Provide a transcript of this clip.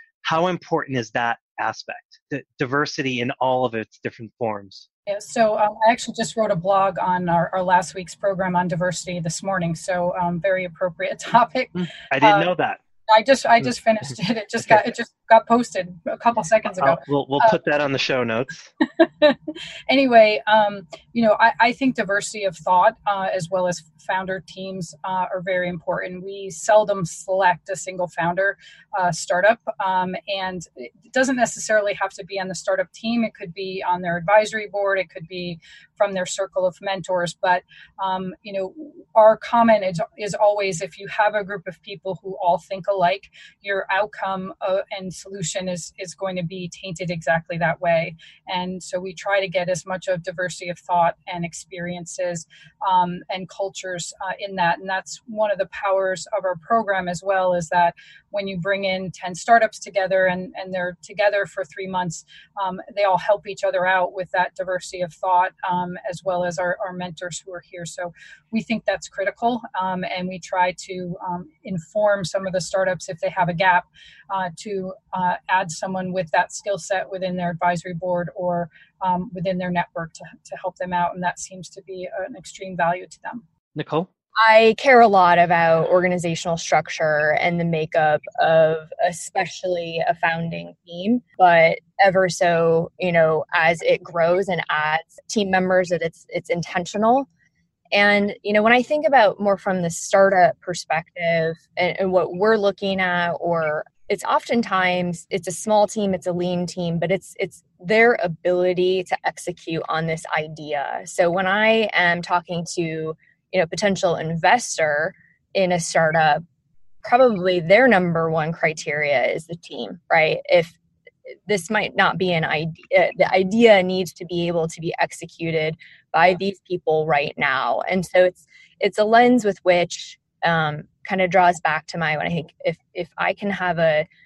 How important is that aspect, the diversity in all of its different forms. Yeah, so um, I actually just wrote a blog on our, our, last week's program on diversity this morning. So um, very appropriate topic. Hmm, I didn't uh, know that. I just I just finished it. It just got it just got posted a couple seconds ago. Uh, we'll we'll put that on the show notes. anyway, um, you know, I, I think diversity of thought uh, as well as founder teams uh, are very important. We seldom select a single founder uh, startup, um, and it doesn't necessarily have to be on the startup team. It could be on their advisory board. It could be from their circle of mentors. But um, you know, our comment is, is always if you have a group of people who all think alike, your outcome uh, and solution is is going to be tainted exactly that way. And so we try to get as much of diversity of thought and experiences um, and cultures uh, in that. And that's one of the powers of our program as well is that when you bring in 10 startups together and, and they're together for three months, um, they all help each other out with that diversity of thought um, as well as our, our mentors who are here. So we think that's critical. Um, and we try to um, inform some of the startups if they have a gap uh, to uh, add someone with that skill set within their advisory board or um, within their network to, to help them out. And that seems to be an extreme value to them. Nicole? I care a lot about organizational structure and the makeup of especially a founding team, but ever so, you know, as it grows and adds team members that it's it's intentional. And you know, when I think about more from the startup perspective and, and what we're looking at or it's oftentimes it's a small team it's a lean team but it's it's their ability to execute on this idea so when i am talking to you know potential investor in a startup probably their number one criteria is the team right? If this might not be an idea the idea needs to be able to be executed by these people right now. And so it's it's a lens with which um, kind of draws back to my when I think if if I can have a